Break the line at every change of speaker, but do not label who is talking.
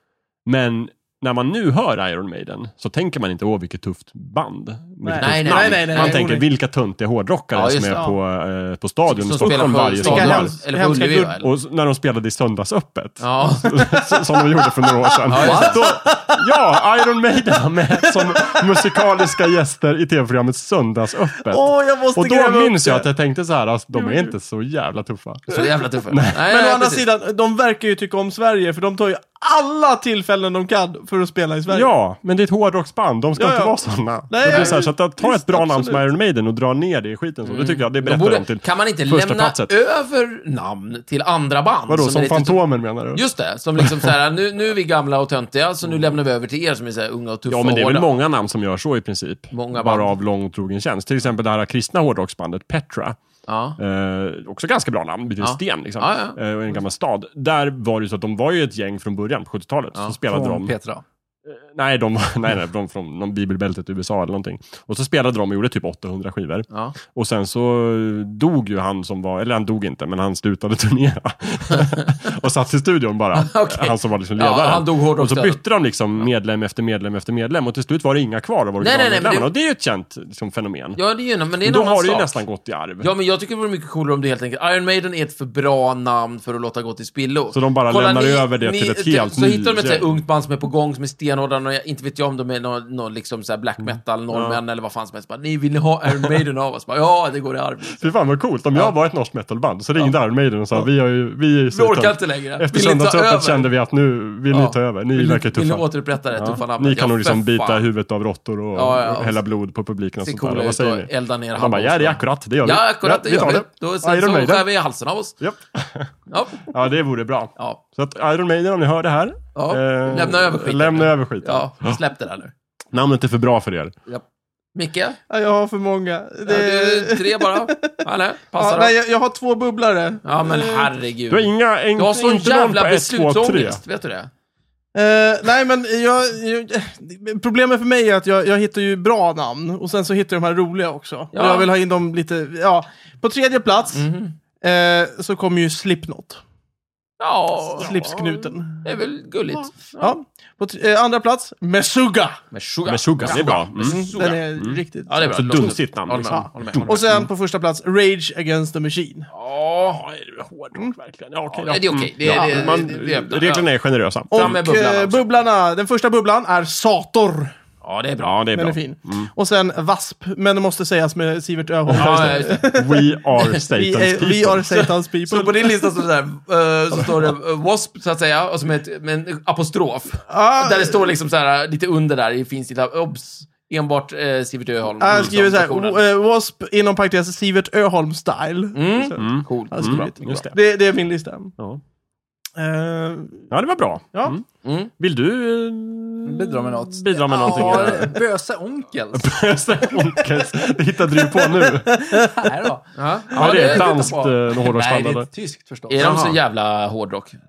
Men när man nu hör Iron Maiden så tänker man inte åh vilket tufft band. Vilket
Nej.
Nej,
tufft
nej,
namn.
nej,
nej, nej,
man
nej,
tänker
nej.
vilka töntiga hårdrockare
Ja, just
som är
det, ja.
på, eh, på stadion i
Som spelar
Stockholm
på
varje
stadion,
sommar.
helst-
eller på
hemska
Ullevi,
guld-
va, eller?
Och s- när de spelade i Söndagsöppet.
Ja.
S- som de gjorde för några år sedan.
Ja, just det.
Då, ja, Iron Maiden var med som musikaliska gäster i tv-programmet Söndagsöppet.
Åh, jag måste
och
gräva
då
upp
minns
det.
jag att jag tänkte så här, alltså, de är inte så jävla tuffa.
Så jävla tuffa. Nej,
Men å
nej,
andra
precis.
sidan, de verkar ju tycka om Sverige, för de tar ju alla tillfällen de kan för att spela i Sverige.
Ja, men det är ett hårdrocksband, de ska
Ja,
inte
ja.
vara sådana.
Nej,
Nej, det
ja,
är så här, så att ta
visst,
ett bra namn som
absolut.
Iron Maiden och dra ner det i skiten. Så. Det tycker jag, det
De
berättar de
borde,
till
kan man inte
första
lämna
platset.
över namn till andra band?
Vadå, som,
är lite-
Fantomen menar du?
Just det, som liksom så här, nu, nu är vi gamla och töntiga, så nu lämnar vi över till er som är så här unga och tuffa
Mm. Ja, men det är
och
väl
hårda.
många namn som gör så i princip.
Många band.
Bara av långtrogen tjänst. Till exempel det här kristna hårdrocksbandet Petra.
Ja.
Eh, också ganska bra namn, betyder
Ja.
sten liksom.
Ja, ja.
Eh, och en gammal stad. Där var det ju så att de var ju ett gäng från början, på 70-talet.
Ja,
Så spelade
Från
de...
Petra.
Nej, de var nej, nej, de från någon bibelbältet i USA eller någonting. Och så spelade de och gjorde typ 800 skivor.
Ja.
Och sen så dog ju han som var, eller han dog inte, men han slutade turnera. och satt i studion bara.
Okej.
Han som var liksom ledaren.
ja, han dog hårdrock.
och så bytte de liksom medlem efter medlem efter medlem och till slut var det inga kvar av
nej, nej, men
originalmedlemmarna.
det-
Och det är ju ett känt liksom, fenomen.
Ja, det är ju, en- men det är en
Då
annan
har det ju
sak.
nästan gått i arv.
Ja, men jag tycker det vore mycket coolare om du helt enkelt... Iron Maiden är ett för bra namn för att låta gå till spillo.
Så de bara lämnar över det till ett helt
typ, Så
ny-
hittar de ett så här ungt band som är på gång, som är stenhårda, och jag- inte vet jag om de är någon, någon liksom så här black
Mm.
metal, norrmän eller vad fan som helst. Bara, ni vill ni ha Iron Maiden av oss? Bara, ja, det går i arv.
Fy fan vad coolt. Om jag var ett norskt metalband så ringde Iron Maiden och sa vi, har ju, vi är ju
Vi orkar inte längre.
Efter
Vill ni ta över?
söndagsöppet kände vi att nu vill
Ja.
ni ta över. Ni
Vill
verkar
Vill ni
tuffa.
återupprätta det tuffa
Ja.
namnet?
Ni kan nog
Ja,
liksom
för
bita
fan.
huvudet av råttor och
Ja, ja, och
hälla blod på publiken och
Ser
sånt där.
coolare
Vad
ut och
säger ni?
elda ner
Han bara, ja det är
handbollen.
akkurat, det gör vi.
Ja, akkurat. Det
vi tar
gör vi.
det.
Då sen
Iron
så
Maiden.
skär vi i halsen av oss.
Japp.
Ja.
Ja, det vore bra.
Ja.
Så att Iron Maiden, om ni hör det här.
Ja. Lämna över skiten.
Eh, Lämna över skiten.
ja, släpp det där nu.
Namnet är för bra för er.
Micke,
Ja, Jag har för många. Det...
det... är tre bara. Eller?
ja,
Passar
nej,
ja,
jag, jag har två bubblare.
ja, men herregud.
Du har inga, en,
Jag Mm. har sån
inte någon på
jävla
1, 2, 3.
beslutsångest, vet du det?
Eh, nej, men jag, jag, problemet för mig är att jag, jag hittar ju bra namn och sen så hittar jag de här roliga också.
Ja. Mhm.
Och jag vill ha in dem lite, ja. På tredje plats eh, så kommer ju Slipknot.
Ja,
Slipsknuten.
Det är väl gulligt.
Ja. På t- eh, andra plats, Meshuggah.
Med sugar.
Men Sugar, det är bra. Mm.
Den är riktigt...
Ja, det Mm. är bra.
Så
Låt-
dunstigt namn,
Håller med,
liksom.
håller med, håller med.
Och sen på första plats, Rage Against the Machine.
Ja,
Hårdrock, verkligen. Ja, okej,
Ja, det är
Mm.
okej. Det är-
Ja,
det är-
man-
det är- det är öppna.
Reglerna är generösa.
Och
Fram med bubblan
eh,
också.
bubblarna, den första bubblan är Sator.
ja, det är bra. Mm.
Ja, det är
Den är
bra.
fin. Och sen Wasp, men det måste sägas med Sivert Öholm.
Ja, just det.
We are
vi,
Satan's
är, vi are
people.
Satan's people.
Så på din lista står det såhär, så står det eh, W.A.S.P. så att säga, och som ett, med en apostrof.
Ah.
där det står liksom så här lite under där, det finns lite obs, enbart eh, Sivert Öholm.
Ja, Han
som
skriver
personen.
såhär, eh, Wasp inom parentes Sivert Öholm style.
Mm.
Så,
Coolt. Mm.
han har skrivit.
Just det.
Det, det är min lista.
Ja.
Eh,
ja, det var bra.
ja.
Mm.
Mm.
Vill du eh,
Bidra med något.
bidra med någonting?
Ja, Böse onkels.
Onkels, det hittade du ju på nu.
Här då.
Ja.
Ja, det är
det-
ett danskt eh,
Nej, det
hårdrocksband.
är
eller?
tyskt förstås.
Är de
Jaha.
så jävla hårdrock?